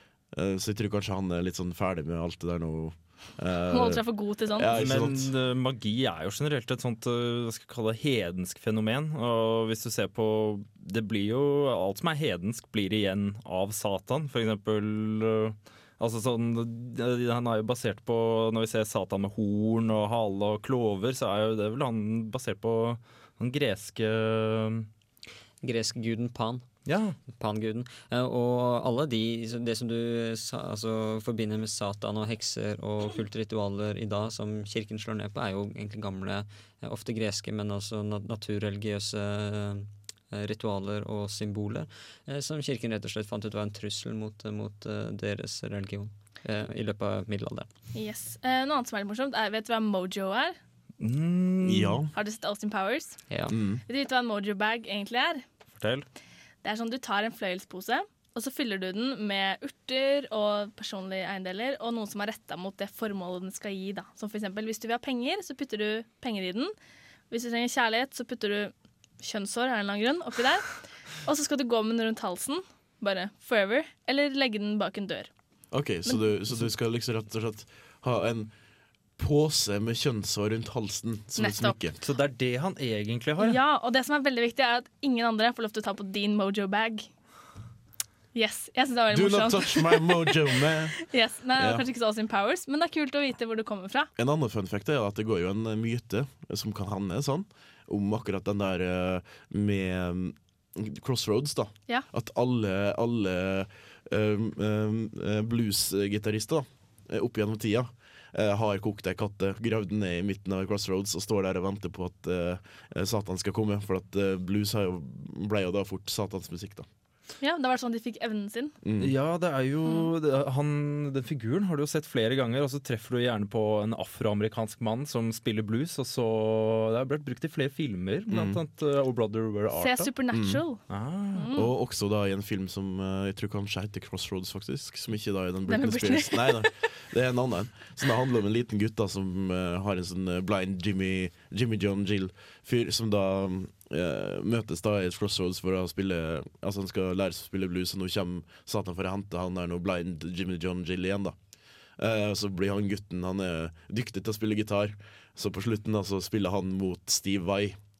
Eh, så jeg tror kanskje han er litt sånn ferdig med alt det der nå. Eh, holder seg for god til sånt. Ja, Men eh, magi er jo generelt et sånt uh, hva skal jeg kalle det, hedensk fenomen. Og hvis du ser på Det blir jo Alt som er hedensk, blir igjen av Satan. For eksempel eh, Altså sånn, eh, Han er jo basert på Når vi ser Satan med horn og hale og klover, så er jo det vel han basert på den greske Greskguden Pan. Ja. Panguden. Eh, og alle de Det som du altså, forbinder med Satan og hekser og kultritualer i dag, som kirken slår ned på, er jo egentlig gamle, eh, ofte greske, men også naturreligiøse eh, ritualer og symboler, eh, som kirken rett og slett fant ut var en trussel mot, mot eh, deres religion eh, i løpet av middelalderen. Yes. Eh, noe annet som er litt morsomt, er, vet du hva mojo er? Ja. Har du sett Austin Powers? Ja. Mm. Vet du hva en mojo bag egentlig er? Fortell. Det er sånn Du tar en fløyelspose, og så fyller du den med urter og personlige eiendeler, og noe som er retta mot det formålet den skal gi. da. Som for eksempel, Hvis du vil ha penger, så putter du penger i den. Hvis du trenger kjærlighet, så putter du kjønnshår av en eller annen grunn oppi der. Og så skal du gå med den rundt halsen, bare forever, eller legge den bak en dør. OK, så du, så du skal liksom rett og slett ha en pose med kjønnshår rundt halsen som et smykke. Så det er det han egentlig har? Ja, og det som er veldig viktig, er at ingen andre får lov til å ta på din mojo bag. Yes, jeg synes det var veldig Do veldig not touch my mojo, man. Yes, Nei, det Ja. var kanskje ikke så Austin Powers, men det er kult å vite hvor du kommer fra. En annen fun fact er at det går jo en myte som kan hende sånn, om akkurat den der eh, med mm, Crossroads, da. Ja. At alle, alle um, um, eh, bluesgitarister eh, opp gjennom tida har kokt ei katte, gravd den ned i midten av Crossroads og står der og venter på at uh, Satan skal komme. For at uh, blues jo, ble jo da fort Satans musikk, da. Ja, Det var sånn de fikk evnen sin. Mm. Ja, det er jo det, han, Den figuren har du jo sett flere ganger, og så treffer du gjerne på en afroamerikansk mann som spiller blues, og så Det har blitt brukt i flere filmer, blant Mm. annet uh, Oh Brother Where Art. Se Supernatural. Supernatural. Ah. Og også da i en film som eh, jeg tror kanskje heter Crossroads, faktisk. Som ikke da er den Britney. Spears. Nei, nei, det er en annen. Som det handler om en liten gutt da som uh, har en sånn blind Jimmy, Jimmy John Jill-fyr, som da eh, møtes da i et Crossroads for å spille Altså han skal lære seg å spille blues, og nå kommer Satan for å hente han der nå blind Jimmy John Jill igjen, da. Uh, så blir han gutten Han er dyktig til å spille gitar, så på slutten da så spiller han mot Steve Vai.